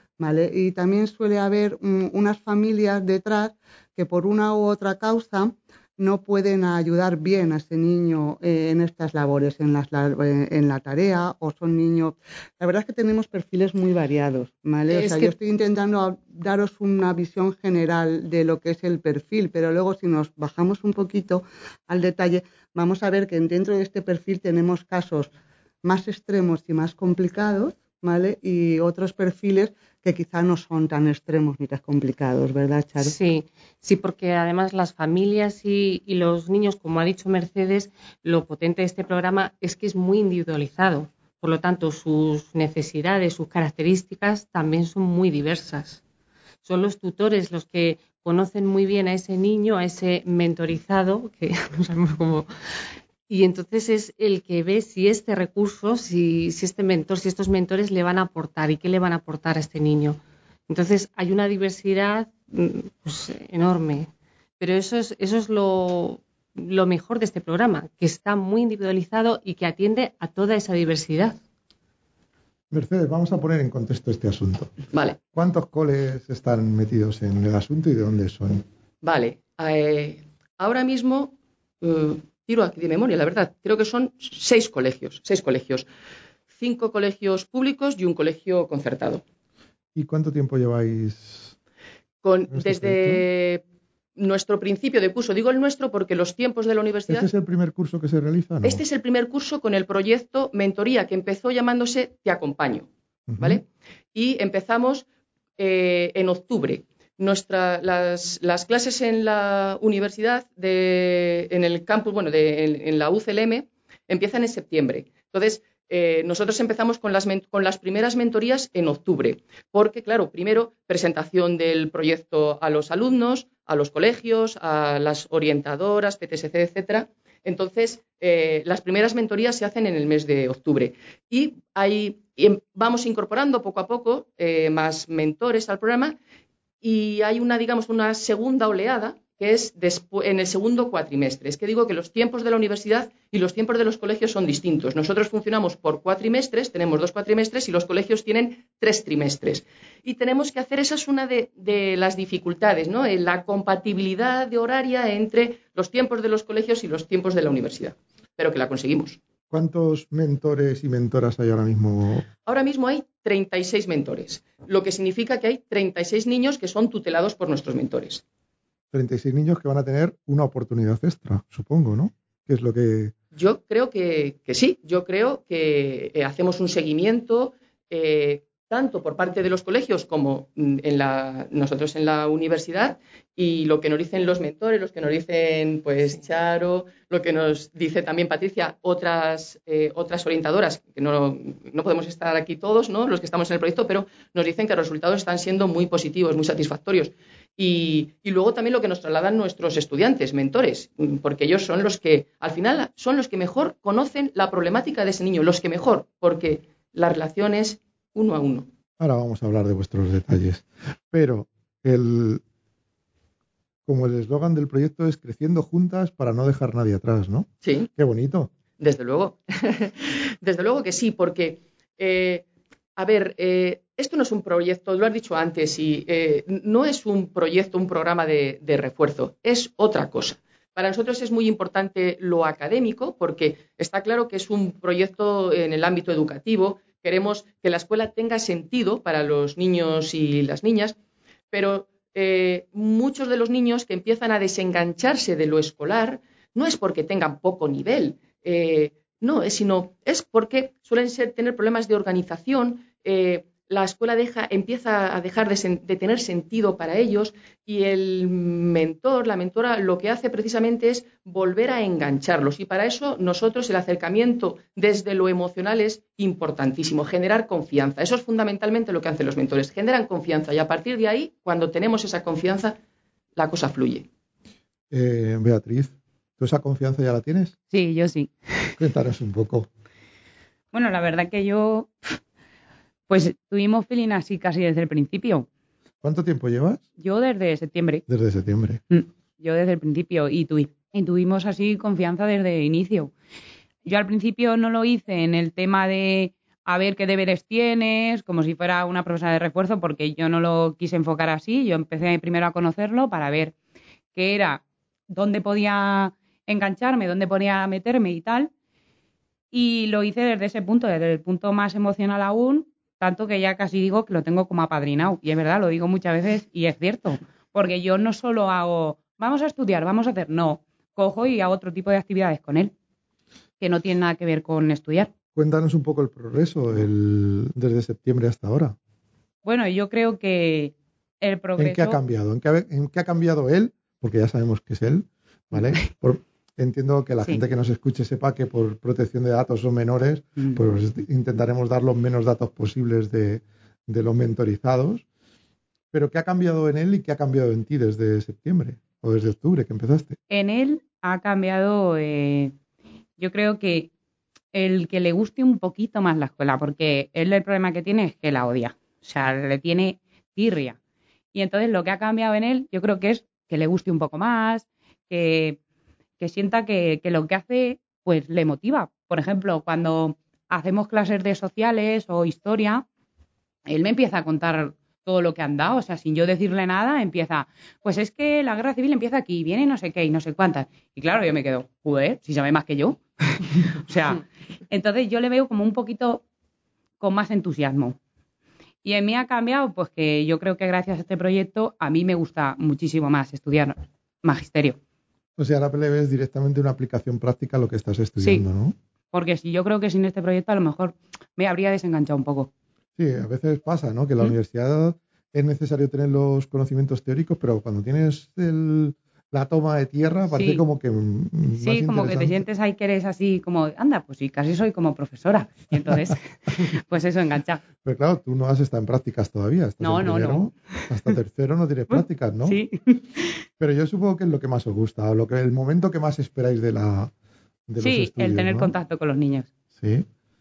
¿vale? Y también suele haber unas familias detrás que por una u otra causa no pueden ayudar bien a ese niño eh, en estas labores, en, las, eh, en la tarea, o son niños. La verdad es que tenemos perfiles muy variados, ¿vale? o sea, yo estoy intentando daros una visión general de lo que es el perfil, pero luego si nos bajamos un poquito al detalle, vamos a ver que dentro de este perfil tenemos casos más extremos y más complicados, ¿vale? Y otros perfiles que quizá no son tan extremos ni tan complicados, ¿verdad, Charo? Sí, sí, porque además las familias y, los niños, como ha dicho Mercedes, lo potente de este programa es que es muy individualizado. Por lo tanto, sus necesidades, sus características también son muy diversas. Son los tutores los que conocen muy bien a ese niño, a ese mentorizado, que no sabemos cómo y entonces es el que ve si este recurso, si, si este mentor, si estos mentores le van a aportar y qué le van a aportar a este niño. Entonces hay una diversidad mm, pues, enorme. Pero eso es, eso es lo, lo mejor de este programa, que está muy individualizado y que atiende a toda esa diversidad. Mercedes, vamos a poner en contexto este asunto. Vale. ¿Cuántos coles están metidos en el asunto y de dónde son? Vale. Eh, ahora mismo eh, tiro aquí de memoria, la verdad, creo que son seis colegios, seis colegios, cinco colegios públicos y un colegio concertado. ¿Y cuánto tiempo lleváis? Con, desde nuestro principio de curso, digo el nuestro porque los tiempos de la universidad. ¿Este es el primer curso que se realiza? Este es el primer curso con el proyecto Mentoría que empezó llamándose Te acompaño, ¿vale? Y empezamos eh, en octubre nuestra, las, clases en la universidad, de, en el campus, bueno, de, en, la UCLM, empiezan en septiembre. Entonces, eh, nosotros empezamos con las, con las primeras mentorías en octubre, porque, claro, primero, presentación del proyecto a los alumnos, a los colegios, a las orientadoras, PTSC, etcétera. Entonces, eh, las primeras mentorías se hacen en el mes de octubre. Y, ahí vamos incorporando poco a poco eh, más mentores al programa y hay una, digamos, una segunda oleada que es en el segundo cuatrimestre. Es que digo que los tiempos de la universidad y los tiempos de los colegios son distintos. Nosotros funcionamos por cuatrimestres, tenemos dos cuatrimestres y los colegios tienen tres trimestres. Y tenemos que hacer, esa es una de, las dificultades, ¿no? La compatibilidad de horaria entre los tiempos de los colegios y los tiempos de la universidad. Pero que la conseguimos. ¿Cuántos mentores y mentoras hay ahora mismo? Ahora mismo hay 36 mentores, lo que significa que hay 36 niños que son tutelados por nuestros mentores. 36 niños que van a tener una oportunidad extra, supongo, ¿no? ¿Qué es lo que...? Yo creo que, que sí, yo creo que eh, hacemos un seguimiento eh, tanto por parte de los colegios como mm, en la, nosotros en la universidad y lo que nos dicen los mentores, los que nos dicen pues Charo, lo que nos dice también Patricia, otras, eh, otras orientadoras, que no, no, podemos estar aquí todos, ¿no? los que estamos en el proyecto, pero nos dicen que los resultados están siendo muy positivos, muy satisfactorios. Y, y, luego también lo que nos trasladan nuestros estudiantes, mentores, porque ellos son los que, al final, son los que mejor conocen la problemática de ese niño, los que mejor, porque la relación es uno a uno. Ahora vamos a hablar de vuestros detalles. Pero el, como el eslogan del proyecto es creciendo juntas para no dejar nadie atrás, ¿no? Sí. Qué bonito. Desde luego. Desde luego que sí, porque, eh, a ver, eh, esto no es un proyecto, lo has dicho antes, y eh, no es un proyecto, un programa de, de refuerzo, es otra cosa. Para nosotros es muy importante lo académico, porque está claro que es un proyecto en el ámbito educativo. Queremos que la escuela tenga sentido para los niños y las niñas, pero eh, muchos de los niños que empiezan a desengancharse de lo escolar no es porque tengan poco nivel, eh, no, es, sino es porque suelen tener problemas de organización, eh, la escuela deja, empieza a dejar de, de, tener sentido para ellos y el mentor, la mentora, lo que hace precisamente es volver a engancharlos. Y para eso nosotros el acercamiento desde lo emocional es importantísimo, generar confianza. Eso es fundamentalmente lo que hacen los mentores, generan confianza y a partir de ahí, cuando tenemos esa confianza, la cosa fluye. Eh, Beatriz, ¿tú esa confianza ya la tienes? Sí, yo sí. Cuéntanos un poco. Bueno, la verdad que yo pues tuvimos feeling así casi desde el principio. ¿Cuánto tiempo llevas? Yo desde septiembre. Desde septiembre. Yo desde el principio y, tu, y tuvimos así confianza desde el inicio. Yo al principio no lo hice en el tema de a ver qué deberes tienes, como si fuera una profesora de refuerzo, porque yo no lo quise enfocar así. Yo empecé primero a conocerlo para ver qué era, dónde podía engancharme, dónde podía meterme y tal. Y lo hice desde ese punto, desde el punto más emocional aún, tanto que ya casi digo que lo tengo como apadrinado. Y es verdad, lo digo muchas veces y es cierto, porque yo no solo hago, vamos a estudiar, vamos a hacer, no, cojo y hago otro tipo de actividades con él, que no tienen nada que ver con estudiar. Cuéntanos un poco el progreso el, desde septiembre hasta ahora. Bueno, yo creo que el progreso... ¿En qué ha cambiado? ¿En qué, en qué ha cambiado él? Porque ya sabemos que es él, ¿vale? Por, entiendo que la sí. gente que nos escuche sepa que por protección de datos son menores, mm. pues intentaremos dar los menos datos posibles de, de, los mentorizados. Pero ¿qué ha cambiado en él y qué ha cambiado en ti desde septiembre o desde octubre que empezaste? En él ha cambiado, eh, yo creo que el que le guste un poquito más la escuela, porque él el problema que tiene es que la odia, o sea, le tiene tirria. Y entonces lo que ha cambiado en él, yo creo que es que le guste un poco más, que que sienta que, que, lo que hace pues le motiva. Por ejemplo, cuando hacemos clases de sociales o historia, él me empieza a contar todo lo que han dado, o sea, sin yo decirle nada, empieza, pues es que la guerra civil empieza aquí, viene no sé qué y no sé cuántas. Y claro, yo me quedo, joder, si sabe más que yo. o sea, entonces yo le veo como un poquito con más entusiasmo. Y en mí ha cambiado, pues que yo creo que gracias a este proyecto a mí me gusta muchísimo más estudiar magisterio. O sea, ahora le ves directamente una aplicación práctica a lo que estás estudiando, sí, ¿no? Porque si yo creo que sin este proyecto a lo mejor me habría desenganchado un poco. Sí, a veces pasa, ¿no? Que la ¿Mm? universidad es necesario tener los conocimientos teóricos, pero cuando tienes el, la toma de tierra parece sí. como que sí como que te sientes ahí que eres así como anda pues sí casi soy como profesora y entonces pues eso engancha pero claro tú no has estado en prácticas todavía estás no en no primero, no hasta tercero no tienes prácticas no sí. Pero yo supongo que es lo que más os gusta o lo que el momento que más esperáis de la de sí los estudios, el tener ¿no? contacto con los niños. Sí.